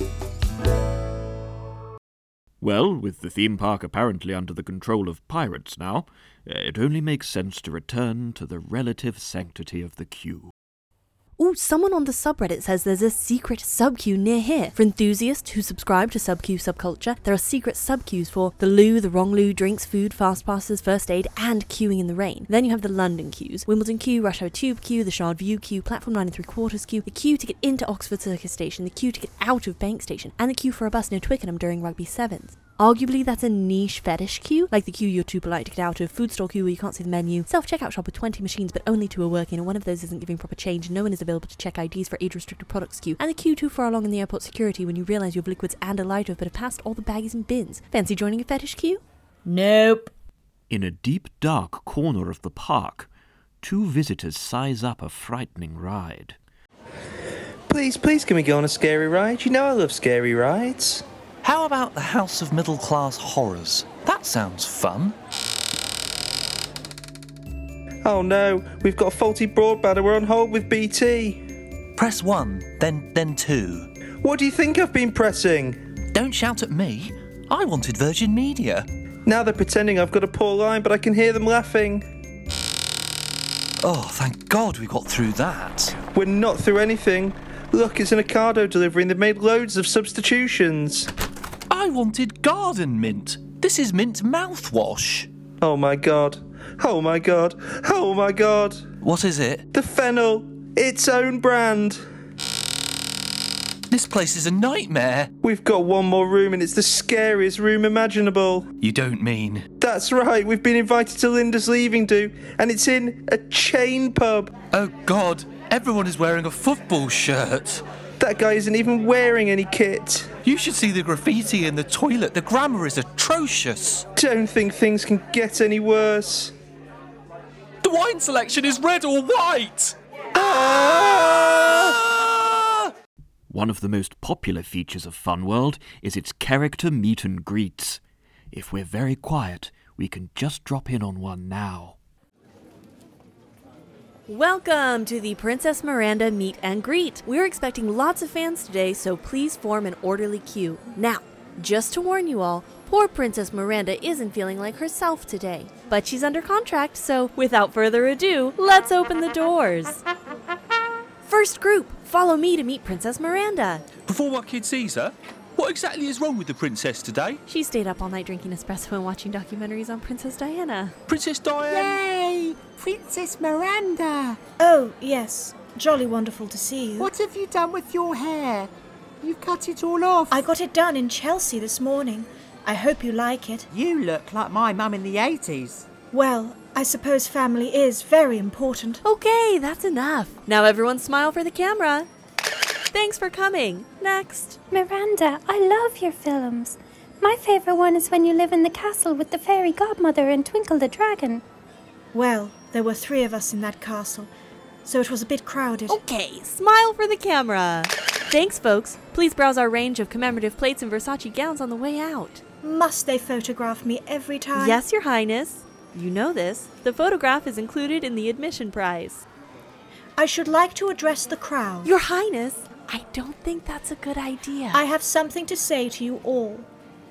Well, with the theme park apparently under the control of pirates now, uh, it only makes sense to return to the relative sanctity of the queue. Ooh, someone on the subreddit says there's a secret subqueue near here. For enthusiasts who subscribe to subqueue subculture, there are secret subqueues for the loo, the wrong loo, drinks, food, fast passes, first aid, and queuing in the rain. Then you have the London queues Wimbledon queue, Rush Hour Tube queue, the Shard View queue, Platform 9 and 3 quarters queue, the queue to get into Oxford Circus Station, the queue to get out of Bank Station, and the queue for a bus near Twickenham during rugby sevens. Arguably, that's a niche fetish queue, like the queue you're too polite to get out of, food store queue where you can't see the menu, self checkout shop with 20 machines but only two are working, and one of those isn't giving proper change, no one is available to check IDs for age restricted products queue, and the queue too far along in the airport security when you realise you have liquids and a lighter but have passed all the baggies and bins. Fancy joining a fetish queue? Nope. In a deep, dark corner of the park, two visitors size up a frightening ride. Please, please, can we go on a scary ride? You know I love scary rides. How about the House of Middle Class Horrors? That sounds fun. Oh no, we've got a faulty broadband and we're on hold with BT. Press one, then then two. What do you think I've been pressing? Don't shout at me. I wanted Virgin Media. Now they're pretending I've got a poor line, but I can hear them laughing. Oh, thank God we got through that. We're not through anything. Look, it's an Ocado delivery and they've made loads of substitutions. I wanted garden mint. This is mint mouthwash. Oh my god. Oh my god. Oh my god. What is it? The fennel. Its own brand. This place is a nightmare. We've got one more room and it's the scariest room imaginable. You don't mean. That's right, we've been invited to Linda's Leaving Do and it's in a chain pub. Oh god, everyone is wearing a football shirt. That guy isn't even wearing any kit. You should see the graffiti in the toilet. The grammar is atrocious. Don't think things can get any worse. The wine selection is red or white! Ah! One of the most popular features of Funworld is its character meet and greets. If we're very quiet, we can just drop in on one now. Welcome to the Princess Miranda meet and greet. We're expecting lots of fans today, so please form an orderly queue. Now, just to warn you all, poor Princess Miranda isn't feeling like herself today. But she's under contract, so without further ado, let's open the doors. First group, follow me to meet Princess Miranda. Before my kid sees her, what exactly is wrong with the princess today? She stayed up all night drinking espresso and watching documentaries on Princess Diana. Princess Diana! Yay! Princess Miranda! Oh, yes. Jolly wonderful to see you. What have you done with your hair? You've cut it all off. I got it done in Chelsea this morning. I hope you like it. You look like my mum in the 80s. Well, I suppose family is very important. Okay, that's enough. Now everyone smile for the camera. Thanks for coming. Next. Miranda, I love your films. My favourite one is when you live in the castle with the fairy godmother and Twinkle the dragon. Well, there were three of us in that castle, so it was a bit crowded. Okay, smile for the camera. Thanks, folks. Please browse our range of commemorative plates and Versace gowns on the way out. Must they photograph me every time? Yes, Your Highness. You know this. The photograph is included in the admission prize. I should like to address the crowd. Your Highness, I don't think that's a good idea. I have something to say to you all.